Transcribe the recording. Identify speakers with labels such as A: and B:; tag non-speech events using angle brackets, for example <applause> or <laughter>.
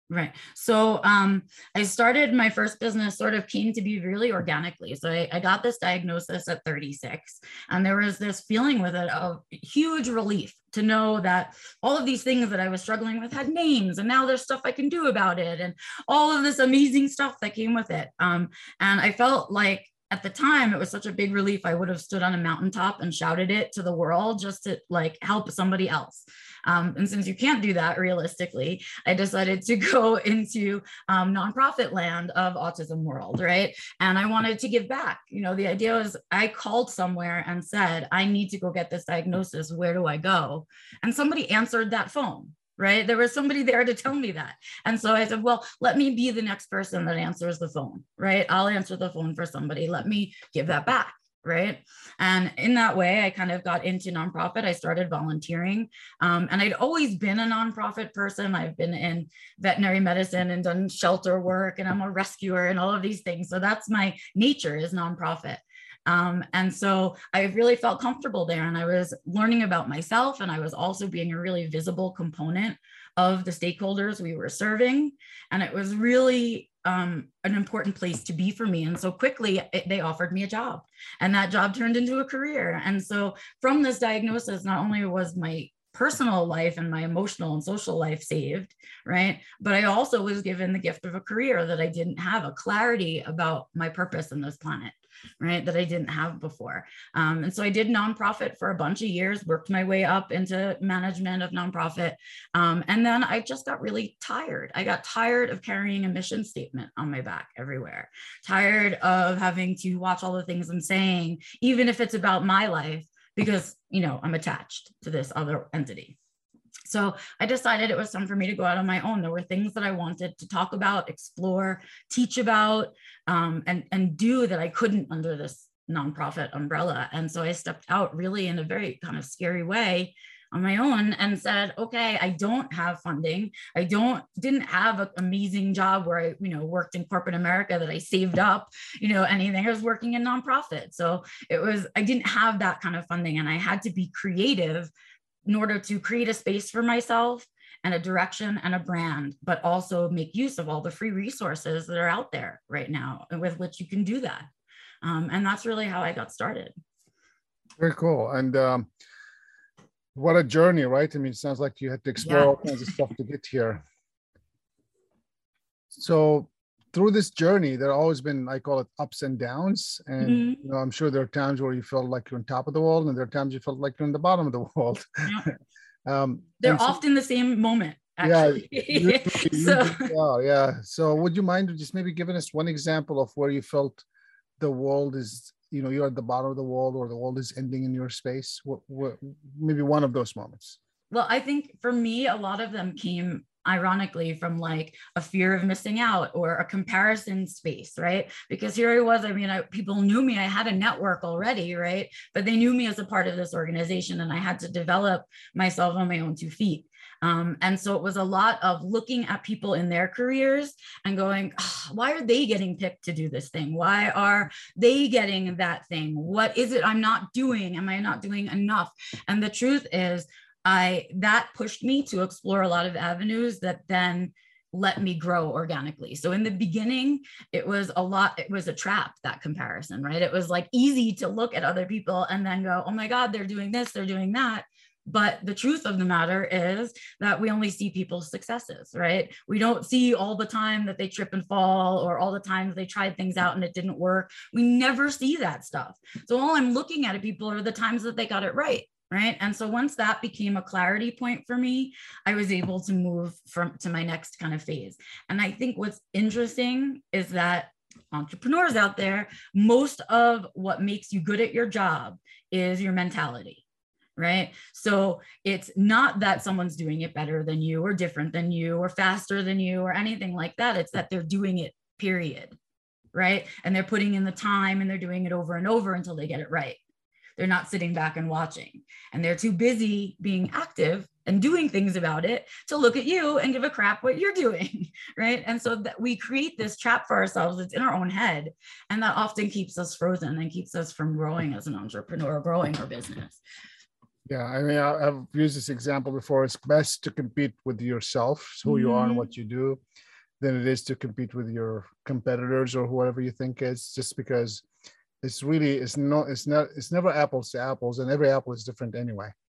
A: Right. So um, I started my first business sort of came to be really organically. So I, I, got this diagnosis at 36, and there was this feeling with it of huge relief to know that all of these things that I was struggling with had names, and now there's stuff I can do about it, and all of this amazing stuff that came with it. Um, and I felt like at the time it was such a big relief i would have stood on a mountaintop and shouted it to the world just to like help somebody else. Um, and since you can't do that realistically i decided to <laughs> go into um, nonprofit land of autism world right? And i wanted to give back. You know the idea was i called somewhere and said i need to go get this diagnosis. Where do i go? And somebody answered that phone right? There was somebody there to tell me that. And so I said, well, let me be the next person that answers the phone, right? I'll answer the phone for somebody. Let me give that back. Right. And in that way, I kind of got into nonprofit. I started volunteering. Um, and I'd always been a nonprofit person. I've been in veterinary medicine and done shelter work, and I'm a rescuer and all of these things. So that's my nature is nonprofit. Um, and so I really felt comfortable there and I was learning about myself and I was also being a really visible component of the stakeholders we were serving. And it was really um, an important place to be for me. And so quickly it, they offered me a job and that job turned into a career. And so from this diagnosis, not only was my personal life and my emotional and social life saved, right? But I also was given the gift of a career that I didn't have, a clarity about my purpose in this planet right that i didn't have before. Um, and so i did nonprofit for a bunch of years worked my way up into management of nonprofit. Um, and then i just got really tired. I got tired of carrying a mission statement on my back everywhere tired of having to watch all the things i'm saying even if it's about my life because you know i'm attached to this other entity so I decided it was time for me to go out on my own. There were things that I wanted to talk about, explore, teach about, um, and, and do that I couldn't under this nonprofit umbrella. And so I stepped out really in a very kind of scary way on my own and said, okay, I don't have funding. I don't didn't have an amazing job where I, you know, worked in corporate America that I saved up, you know, anything. I was working in nonprofit. So it was, I didn't have that kind of funding and I had to be creative in order to create a space for myself and a direction and a brand, but also make use of all the free resources that are out there right now with which you can do that. Um, and that's really how I got started.
B: Very cool. And um, what a journey, right? I mean, it sounds like you had to explore yeah. all kinds of stuff to get here. So through this journey, there have always been, I call it ups and downs. And mm-hmm. you know, I'm sure there are times where you felt like you're on top of the world, and there are times you felt like you're on the bottom of the world.
A: Yeah. <laughs> um, They're so, often the same moment. Actually. <laughs> Yeah,
B: so. yeah. So would you mind just maybe giving us one example of where you felt the world is, you know, you're at the bottom of the world or the world is ending in your space? What, what maybe one of those moments?
A: Well, I think for me, a lot of them came ironically from like a fear of missing out or a comparison space right because here i was i mean I, people knew me i had a network already right but they knew me as a part of this organization and i had to develop myself on my own two feet Um, and so it was a lot of looking at people in their careers and going, oh, why are they getting picked to do this thing? Why are they getting that thing? What is it I'm not doing? Am I not doing enough? And the truth is, I that pushed me to explore a lot of avenues that then let me grow organically. So in the beginning, it was a lot, it was a trap, that comparison, right? It was like easy to look at other people and then go, oh my God, they're doing this, they're doing that. But the truth of the matter is that we only see people's successes, right? We don't see all the time that they trip and fall or all the times they tried things out and it didn't work. We never see that stuff. So all I'm looking at at people are the times that they got it right right? And so once that became a clarity point for me i was able to move from to my next kind of phase. And i think what's interesting is that entrepreneurs out there most of what makes you good at your job is your mentality right? So it's not that someone's doing it better than you or different than you or faster than you or anything like that. It's that they're doing it period right? And they're putting in the time and they're doing it over and over until they get it right they're not sitting back and watching. And they're too busy being active and doing things about it to look at you and give a crap what you're doing. <laughs> Right. And so that we create this trap for ourselves. It's in our own head. And that often keeps us frozen and keeps us from growing as an entrepreneur, growing our business.
B: Yeah, I mean, I've used this example before. It's best to compete with yourself, who mm-hmm. you are and mm-hmm. what you do, than it is to compete with your competitors or whoever you think is. Just because it's really it's not it's not it's never apples to apples and every apple is different anyway.